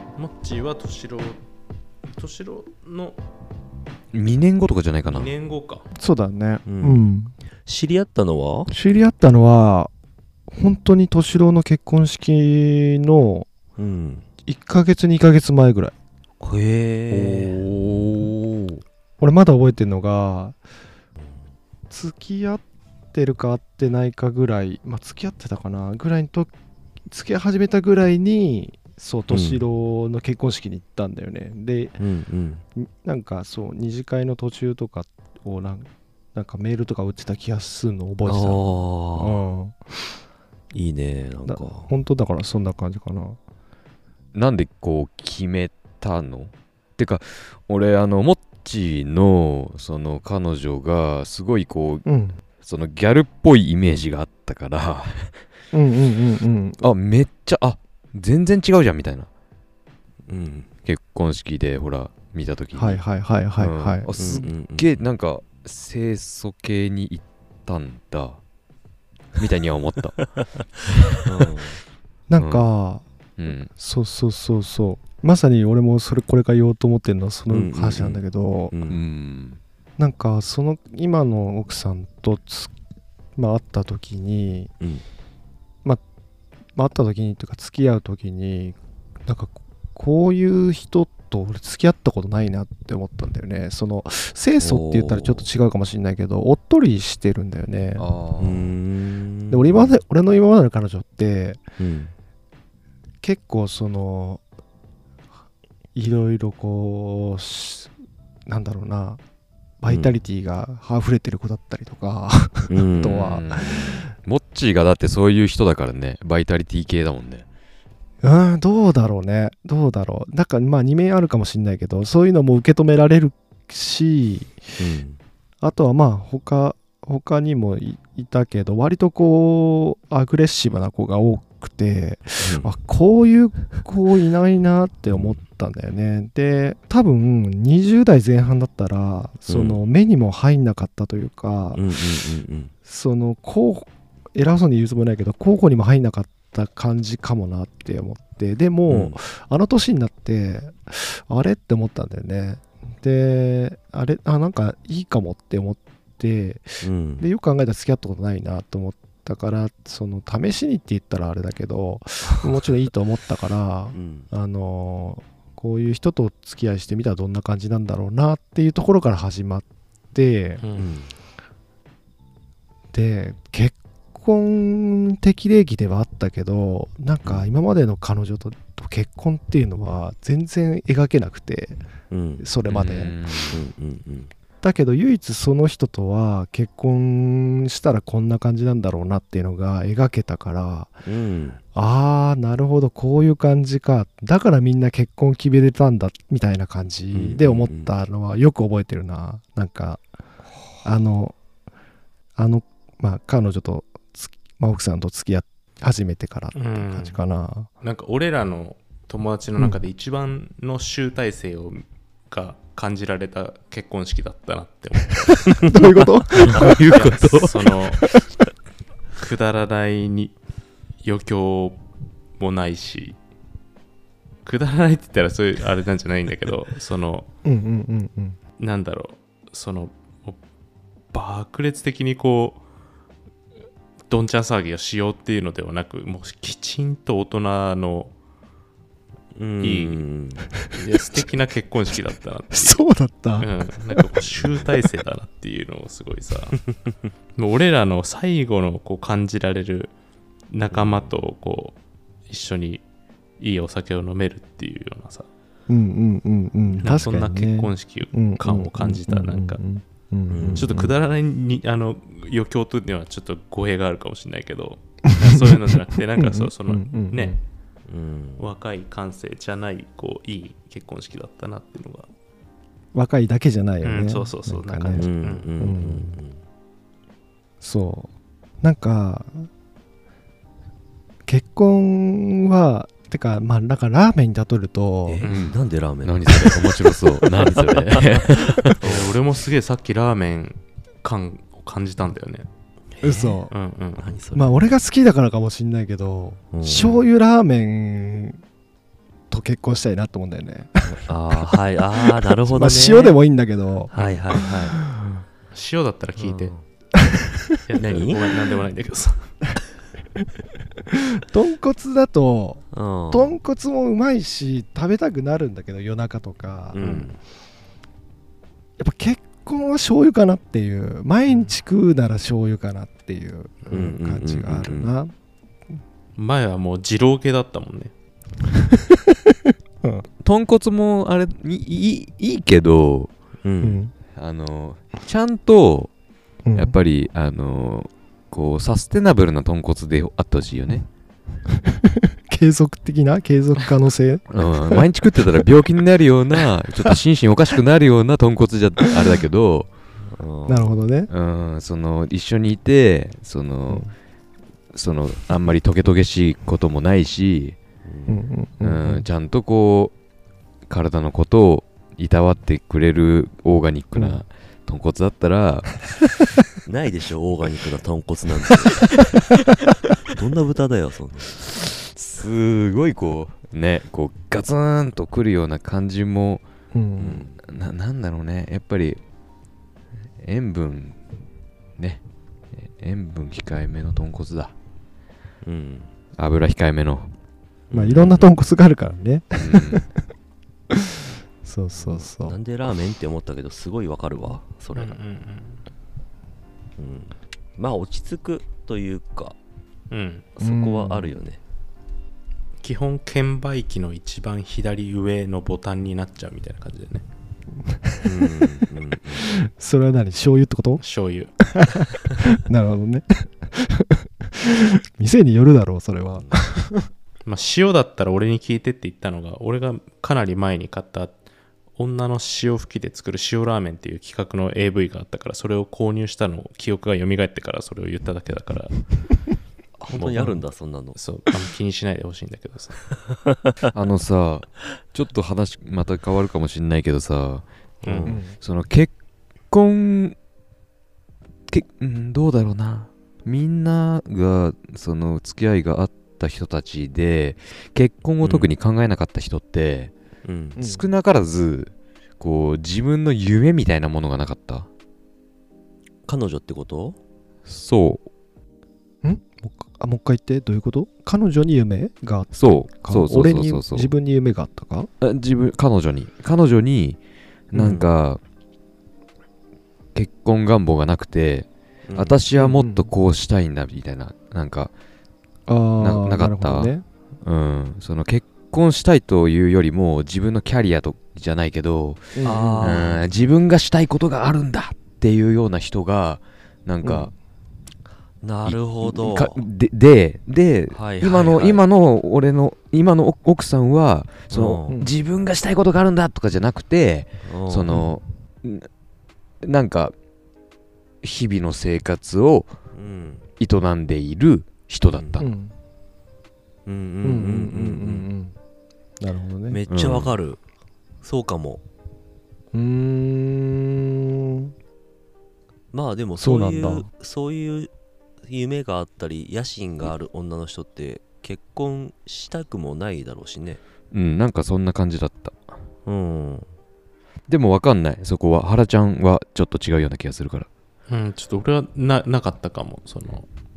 モッチーは敏郎敏郎のうん、2年後とかじゃないかな2年後かそうだね、ううんん知り合ったのは知り合ったのは本当に敏郎の結婚式のうん1ヶ月2ヶ月前ぐらいへえおー俺まだ覚えてるのが付き合ってるか会ってないかぐらいまあ付き合ってたかなぐらいのと付き合い始めたぐらいにそう敏郎の結婚式に行ったんだよね、でうんなんかそう二次会の途中とかをなんなんかメールとか打ってた気がするのうん覚えてたのああうんいいねなんだか本当だからそんな感じかななんでこう決めたのてか俺あのモッチーのその彼女がすごいこううんそのギャルっぽいイメージがあったからうんうんうんあめっちゃあ全然違うじゃんみたいなうん結婚式でほら見た時うんにはいはいはいはいうんはい、あすっうんうんげえなんか清楚系に行ったんだみたいには思った、なんか、うん、そうそうそうそうまさに俺もそれこれから言おうと思ってるのはそうんうんうんの話なんだけど、うんううんんなんかその今の奥さんとつ、まあ、会った時に、うんまあまあ、会った時にというか付き合う時になんかここういう人と俺付き合ったことないなって思ったんだよねその清楚って言ったらちょっと違うかもしれないけどおっとりしてるんだよねあうーんで俺今まで俺の今までの彼女ってうん結構そのいろいろこうしなんだろうなバイタリティが溢れてる子だったりとか、 うんとはうんモッチーがだってそういう人だからねバイタリティ系だもんねうん、どうだろうね。どうだろう。なんか、まあ、2面あるかもしれないけど、そういうのも受け止められるし、うんあとはまあ、他、他にもいいたけど、割とこう、アグレッシブな子が多くて、あ、こういう子いないなって思ったんだよね。で、多分、20代前半だったら、その、目にも入んなかったというか、うんうんうんその、候補、偉そうに言うつもりないけど、候補にも入んなかった感じかもなって思って、でも、うんうんあの年になって、あれって思ったんだよね。で、あれ、あ、なんかいいかもって思って、うんで、よく考えたら付き合ったことないなと思ったから、その、試しにって言ったらあれだけど、 もちろんいいと思ったからう、んあのーこういう人と付き合いしてみたらどんな感じなんだろうなっていうところから始まって、ううんんで、結婚的礼儀ではあったけど、なんか今までの彼女とと結婚っていうのは全然描けなくて、うんそれまで。うんうんうんだけど唯一その人とは結婚したらこんな感じなんだろうなっていうのが描けたからうんあーなるほどこういう感じかだからみんな結婚決めれたんだみたいな感じで思ったのはよく覚えてるななんかあのあのまあ彼女とつき、まあ、奥さんと付き合い始めてからっていう感じかな、なんか俺らの友達の中で一番の集大成をが感じられた結婚式だったなって思うどういうこと いうこと そのくだらないに余興もないしくだらないって言ったらそういうあれなんじゃないんだけ どそのうんうんうんうんなんだろうそのもう爆裂的にこうどんちゃん騒ぎをしようっていうのではなくもうきちんと大人のうんいいいや素敵な結婚式だったなっていうそうだった、うん、なんかこう集大成だなっていうのをすごいさもう俺らの最後のこう感じられる仲間とこう一緒にいいお酒を飲めるっていうようなさうんうんうんうん確かに、ね、そんな結婚式感を感じたなんかうんちょっとくだらないにあの余興というのはちょっと語弊があるかもしれないけどそういうのじゃなくてなんかそうそのうんうんうんねうん若い感性じゃないこういい結婚式だったなっていうのが、若いだけじゃないよね、うんそうそうそうなんなかんうねかんうんそうなんか結婚はてかまあなんかラーメンに例えるとえうんなんでラーメン何それ面白そう何それ俺もすげえさっきラーメン感を感じたんだよねへ嘘うんうん。何それ、まあ俺が好きだからかもしんないけど、うん醤油ラーメンと結婚したいなと思うんだよねああはいああなるほど、まあね、塩でもいいんだけど はいはいは塩だったら聞いて。いうんや何ごめん、なんでもないんだけどさ。豚骨だというん豚骨もうまいし食べたくなるんだけど夜中とか、うやっんぱ結婚は醤油かなっていう毎日食うなら醤油かなっていううん感じがあるな、前はもう二郎系だったもんね。豚骨もあれいいいいけどううんんあのちゃんとうんやっぱり、あのこうサステナブルな豚骨であってほしいよね、継続的な継続可能 性うん、毎日食ってたら病気になるようなちょっと心身おかしくなるような豚骨じゃあれだけど、うんなるほどね、うん、その一緒にいてその、そのあんまりトゲトゲしいこともないし、うんうんううんんうんちゃんとこう体のことをいたわってくれるオーガニックうなん豚骨だったら、ないでしょオーガニックな豚骨なんてどんな豚だよそんなすごいこうねこうガツンとくるような感じもううんんななんだろうねやっぱり塩分ね塩分控えめの豚骨だうん油控えめ の、まあいろんな豚骨があるからねうそうそうそなうんでラーメンって思ったけどすごいわかるわそれが、うんまあ落ち着くというかうん。うん。そこはあるよね、基本、券売機の一番左上のボタンになっちゃうみたいな感じでね。うんうんそれは何醤油ってこと醤油。なるほどね 店によるだろうそれはまあ、塩だったら俺に聞いてって言ったのが俺がかなり前に買った女の塩吹きで作る塩ラーメンっていう企画の AV があったからそれを購入したのを記憶が蘇ってからそれを言っただけだから本当にあるんだそんなのそうあの気にしないでほしいんだけどさ、んあのさちょっと話また変わるかもしんないけどさうんうんその結婚けうんどうだろうなみんながその付き合いがあった人たちで結婚を特に考えなかった人って、ううんん少なからずこう自分の夢みたいなものがなかった彼女ってことそうあもう一回言ってどういうこと彼女に夢があったそうかそうそう俺そうにそうそう自分に夢があったかあ自分彼女に彼女になんか、結婚願望がなくて、うん私はもっとこうしたいんだみたいななんかあなーなかったるほどねうんその結婚したいというよりも自分のキャリアとじゃないけど、うんあーうん自分がしたいことがあるんだっていうような人がなんか,、ないるほどかででではいはいは今いの今の俺の今の奥さんはその、うん自分がしたいことがあるんだとかじゃなくて、うんそのんなんか日々の生活をうん営んでいる人だった、ううんんうんううんうんんうんうんうんうんうんなるほどうんめねっちゃわかるそうかもうーんまあでもそそううなんいだうそういう夢があったり野心がある女の人って結婚したくもないだろうしねなんかそんな感じだったうんでもわかんないそこは原ちゃんはちょっと違うような気がするからうん、ちょっと俺はななかったかもその、